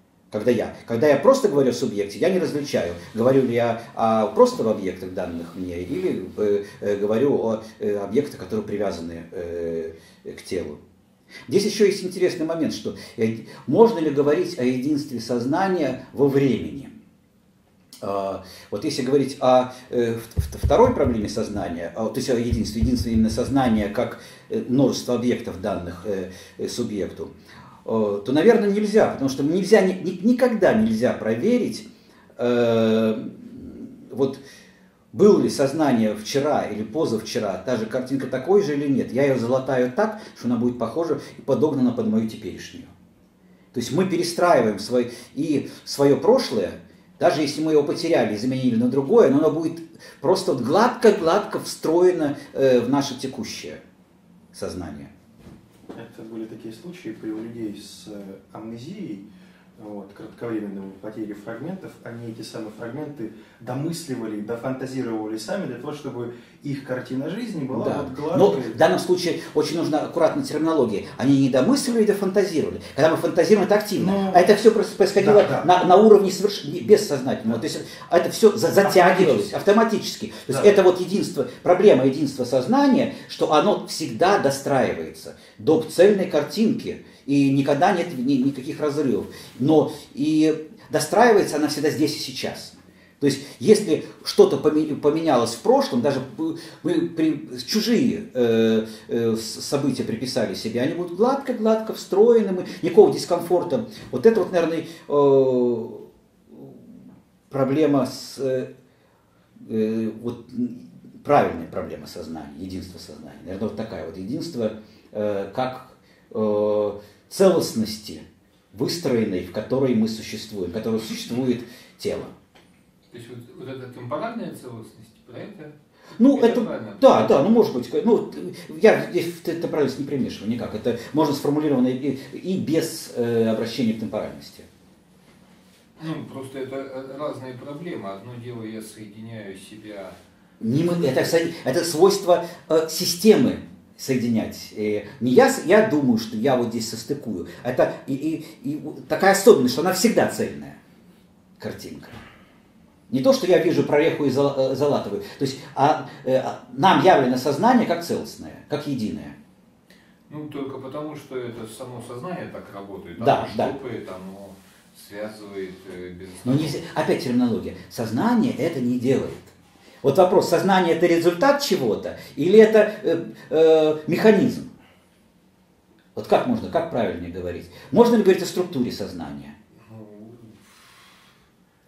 Когда я, когда я просто говорю о субъекте, я не различаю, говорю ли я о, просто в объектах данных мне или э, э, говорю о э, объектах, которые привязаны э, к телу. Здесь еще есть интересный момент, что э, можно ли говорить о единстве сознания во времени. А, вот если говорить о э, второй проблеме сознания, то есть о единстве, единстве именно сознания как множество объектов данных субъекту, то, наверное, нельзя, потому что нельзя, никогда нельзя проверить, э, вот было ли сознание вчера или позавчера, та же картинка такой же или нет. Я ее залатаю так, что она будет похожа и подогнана под мою теперешнюю. То есть мы перестраиваем свой, и свое прошлое, даже если мы его потеряли заменили на другое, но оно будет просто гладко-гладко встроено э, в наше текущее сознание. Это были такие случаи при у людей с э, амнезией, вот, кратковременной потери фрагментов, они эти самые фрагменты домысливали, дофантазировали сами для того, чтобы их картина жизни была да. вот гладкой. Но в данном случае очень нужна аккуратная терминология. Они не домысливали, дофантазировали. Когда мы фантазируем, это активно. Но... Ну, а это все происходило да, да. На, на уровне соверш... бессознательного. Да. То есть это все затягивалось автоматически. То есть да. это вот единство, проблема единства сознания, что оно всегда достраивается до цельной картинки и никогда нет ни, никаких разрывов. Но и достраивается она всегда здесь и сейчас. То есть, если что-то поменялось в прошлом, даже мы при, чужие э, э, события приписали себе, они будут гладко-гладко встроены, никакого дискомфорта. Вот это вот, наверное, э, проблема с э, э, вот, правильная проблема сознания, единство сознания. Наверное, вот такая вот единство, э, как э, целостности, выстроенной, в которой мы существуем, в которой существует тело. То есть вот, вот эта темпоральная целостность, про это ну, это, это да, да, ну, может быть, ну, я здесь темпоральность не примешиваю никак. Это можно сформулировано и, и без э, обращения к темпоральности. Ну, просто это э, разные проблемы. Одно дело, я соединяю себя... Не мы, это, это свойство э, системы соединять. И не я, я думаю, что я вот здесь состыкую. Это и, и, и такая особенность, что она всегда цельная картинка. Не то, что я вижу прореху и э, залатываю. То есть а, э, нам явлено сознание как целостное, как единое. Ну, только потому, что это само сознание так работает. Да, оно да. Штопает, оно связывает э, без Но не, опять терминология. Сознание это не делает. Вот вопрос, сознание это результат чего-то или это э, э, механизм? Вот как можно, как правильнее говорить? Можно ли говорить о структуре сознания?